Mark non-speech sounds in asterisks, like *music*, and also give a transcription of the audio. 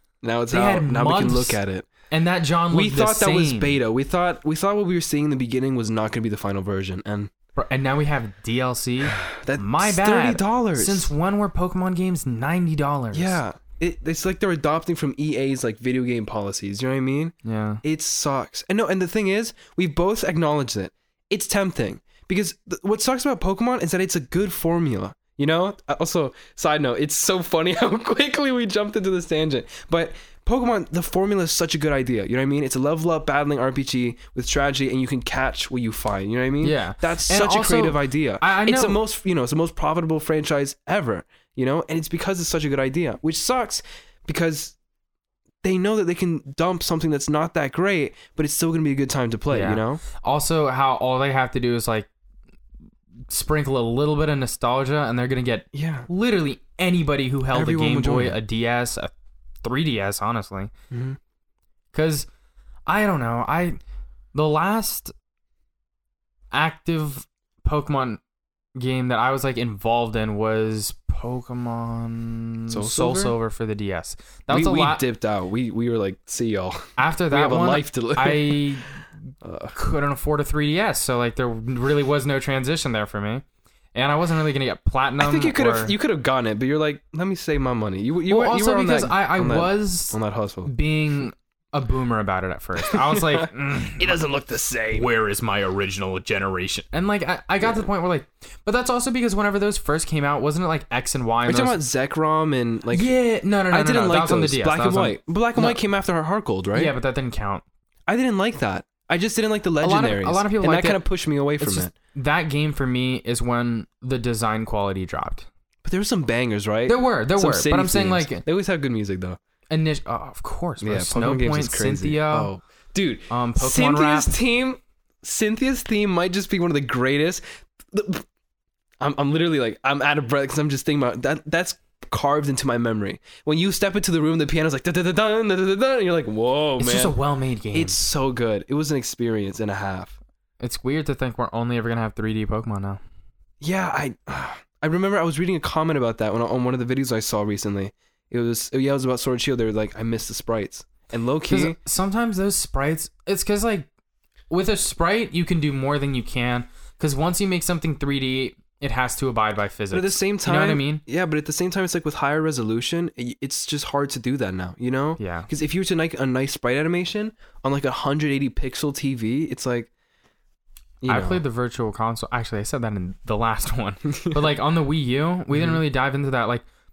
Now it's They out. had Now we can months. look at it. and that John. We looked the thought that was same. beta. We thought we thought what we were seeing in the beginning was not going to be the final version, and Bro, and now we have DLC. *sighs* that's My bad. Thirty dollars. Since when were Pokemon games ninety dollars? yeah, it, it's like they're adopting from EA's like video game policies. You know what I mean? Yeah. It sucks. And no, and the thing is, we both acknowledge that it's tempting because th- what sucks about Pokemon is that it's a good formula. You know. Uh, Also, side note, it's so funny *laughs* how quickly we jumped into this tangent. But Pokemon, the formula is such a good idea. You know what I mean? It's a level up battling RPG with strategy, and you can catch what you find. You know what I mean? Yeah. That's And such a also, creative idea. I- I It's the know. most, you know, it's the most profitable franchise ever. You know, and it's because it's such a good idea, which sucks because they know that they can dump something that's not that great, but it's still going to be a good time to play, Yeah. you know? also how all they have to do is like sprinkle a little bit of nostalgia and they're gonna get Yeah. literally anybody who held Everyone a game will join boy it. a ds a 3ds honestly Mhm. because i don't know i the last active pokemon game that i was like involved in was pokemon Soul Silver? silver for the ds that was we, a we lot dipped out. We we were like, see y'all. after we that have one a life to live. *laughs* i Uh, couldn't afford a 3DS, so like there really was no transition there for me, and I wasn't really gonna get platinum. *laughs* I think you could Um, or- have you could have gone it, but you're like, let me save my money. You you, well, were- you also were on because that, I, I on that- was on that hustle. being a boomer about it at first. I was *laughs* like, "Mm, It doesn't look the same. where is my original generation? And like I, I got to the point where like, but that's also because whenever those first came out, wasn't it like X and Y? Are you And talking those- about Zekrom and like? yeah, no, no, no, I no, didn't no, that like was those. on the DS. Black that and was on- white. Black and No. white came after Heart Gold, right? Yeah, but that didn't count. I didn't like that. I just didn't like the lot of- legendaries. a lot of people and liked that kind it. of pushed me away from It's just it. that game for me is when the design quality dropped. But there were some bangers, right? There were, there Some were, city but I'm saying themes. like they always have good music though. initial. Oh, of course, bro. Yeah, Snow Pokemon games Point, is crazy. Cynthia, Oh, dude, um, Pokemon Cynthia's Rap. team. Cynthia's theme might just be one of the greatest. the- I'm, I'm literally like I'm out of breath because I'm just thinking about that. That's carved into my memory. When you step into the room, the piano's like da da da da da da da. You're like, whoa, It's oh, man. just a well-made game. It's it's so good. It was an experience and a half. it's weird to think we're only ever gonna have 3D Pokemon now. Yeah, I *sighs* I remember I was reading a comment about that when, on one of the videos I saw recently. It was yeah, it was about Sword and Shield. They were like, I miss the sprites and low Because key. sometimes those sprites, it's because like with a sprite you can do more than you can. Because once you make something 3D, it has to abide by physics. But at the same time, you know what I mean? Yeah, but at the same time, it's like with higher resolution, i- it's just hard to do that now. You know? Yeah. Because if you were to like a nice sprite animation on like a 180 pixel TV, it's like. You I know. played the virtual console. Actually, I said that in the last *laughs* *laughs* one. but like on the Wii U, we Mm-hmm. didn't really dive into that. Like,